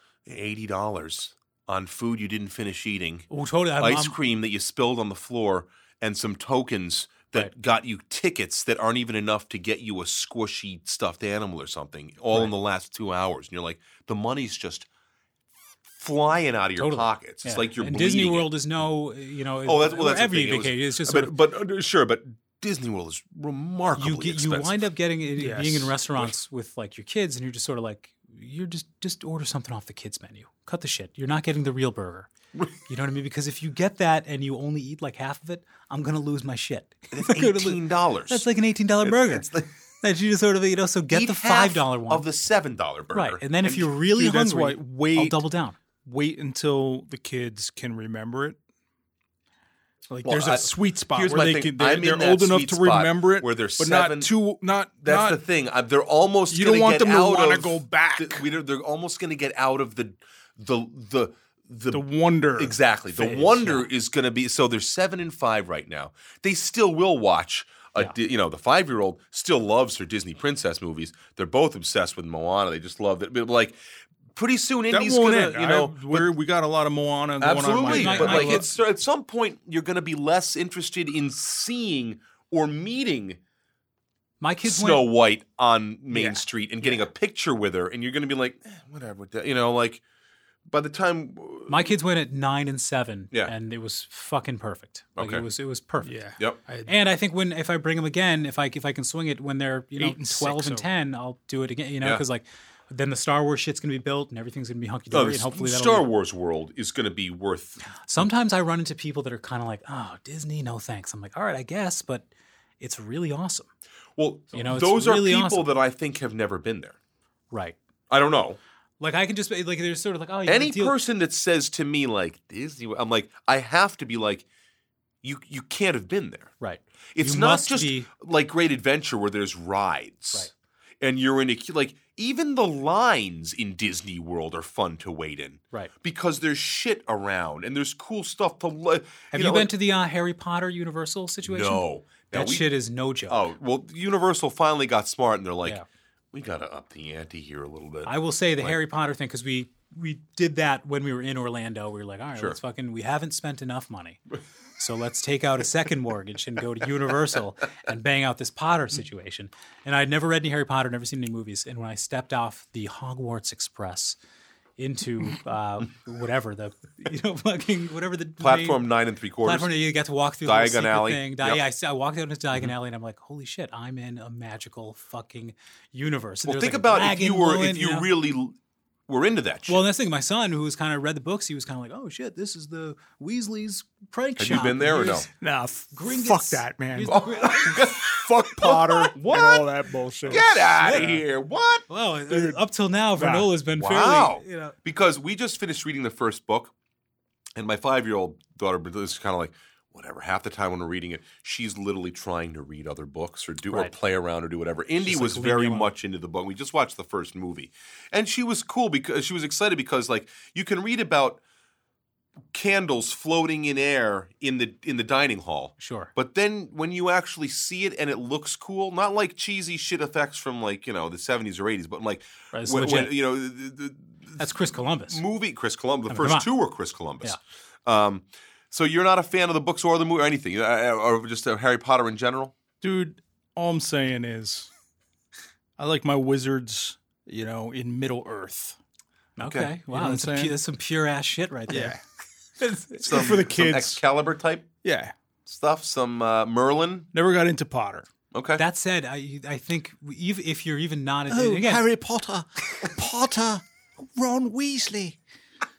$80 on food you didn't finish eating Oh, totally. I'm, ice I'm- cream that you spilled on the floor and some tokens that Right. got you tickets that aren't even enough to get you a squishy stuffed animal or something all in the last two hours and you're like the money's just flying out of your Totally. pockets it's yeah. like you're and bleeding Disney it. World is no, you know, Oh, that's well. That's the every thing. It was- vacation. It's just but, sort of, but uh, sure, but Disney World is remarkably you get, you expensive. wind up getting it, Yes. being in restaurants with like your kids, and you're just sort of like you're just just order something off the kids menu. Cut the shit. You're not getting the real burger. You know what I mean? Because if you get that and you only eat like half of it, I'm gonna lose my shit. That's I'm gonna lose- eighteen dollars. That's like an eighteen dollar burger. it's like- that you just sort of you know. So get the five dollar one of the seven dollar burger. right, and then if you're really Dude, that's hungry, why I'll wait double down. wait until the kids can remember it. Like Well, there's a I- sweet spot here's my where they thing. can I'm they're, in they're that old enough sweet to spot remember it, where they're but seven- not too not that's not the thing. I, they're almost. You don't gonna want get them to out wanna of go back. The, we, don't- they're almost going to get out of the the the the. the wonder Exactly. The phase, wonder is going to be so they're seven and five right now. They still will watch, a, Di- you know, the five year old still loves her Disney princess movies. They're both obsessed with Moana. They just love it. But like, pretty soon, That Indy's won't going end. to, you know, I, we're, we got a lot of Moana. Going on right Absolutely, now. but I like love- it's, at some point you're going to be less interested in seeing or meeting My kids Snow went. White on Main Yeah. Street and getting a picture with her, and you're going to be like, eh, whatever, that- you know, like by the time My kids went at nine and seven. Yeah. and it was fucking perfect. Like Okay. it was it was perfect. yeah, Yep. And I think when if I bring them again, if I if I can swing it when they're you know Eight and six, twelve and so- ten, I'll do it again. You know, Yeah. because like then the Star Wars shit's gonna be built and everything's gonna be hunky Oh, dory, and the hopefully that'll Star be- Wars world is going to be worth. Sometimes I run into people that are kind of like, oh, Disney, no thanks. I'm like, all right, I guess, but it's really awesome, Well, You know, it's those really are people awesome. that I think have never been there. right? I don't know. Like I can just like there's sort of like oh you Any deal- person that says to me like Disney, World," I'm like, I have to be like, you you can't have been there. right? It's You not must just be- like Great Adventure where there's rides, Right. and you're in a queue. Like Even the lines in Disney World are fun to wait in. Right. Because there's shit around and there's cool stuff to look. Have you, been to the uh, Harry Potter Universal situation? No. Now That we- shit is no joke. Oh, well, Universal finally got smart and they're like, Yeah. we got to up the ante here a little bit. I will say the Harry Potter thing because we we did that when we were in Orlando. We were like, all right, Sure. let's fucking. We haven't spent enough money, so let's take out a second mortgage and go to Universal and bang out this Potter situation. And I'd never read any Harry Potter, never seen any movies. And when I stepped off the Hogwarts Express into uh, whatever the you know fucking whatever the Platform nine and three quarters. platform that you get to walk through the little Diagon secret Alley. thing. Di- Yep. Mm-hmm. yeah, I, s- I walked out into Diagon Alley and I'm like, holy shit, I'm in a magical fucking universe. And well, there's, think like, a about if dragon you were, blowing, if you know? really l- were into that shit. Well, that's the thing. My son, who's kind of read the books, he was kind of like, "Oh shit, this is the Weasley's prank Have shop." you been there or no? Here's- Nah, f- Gringotts- fuck that, man. here's the Gr- fuck Potter What? and all that bullshit. Get out of here. What? well, uh, up till now, Vernola's been Wow. fairly, you know, Because we just finished reading the first book, and my five year old daughter is kind of like, whatever. Half the time when we're reading it, she's literally trying to read other books or do or Right. play around or do whatever. Indy like, was leave me very alone. much into the book. We just watched the first movie, and she was cool because she was excited because like you can read about candles floating in air in the in the dining hall. sure. But then when you actually see it and it looks cool, not like cheesy shit effects from like, you know, the 70s or 80s, but like Right, it's when, when, legit. you know, the, the- That's Chris Columbus. movie Chris Columbus. The mean, come first two were Chris Columbus. Yeah. Um, so you're not a fan of the books or the movie or anything, uh, or just uh, Harry Potter in general. Dude, all I'm saying is I like my wizards, you know, in Middle Earth. Okay, okay. wow, You know what that's, I'm a, pu- saying? that's some pure ass shit right there. Some, for the some kids. Excalibur type Yeah. stuff. Some uh, Merlin. Never got into Potter. Okay, That said, I I think we- ev- if you're even not oh, again, Potter. Potter. Ron Weasley.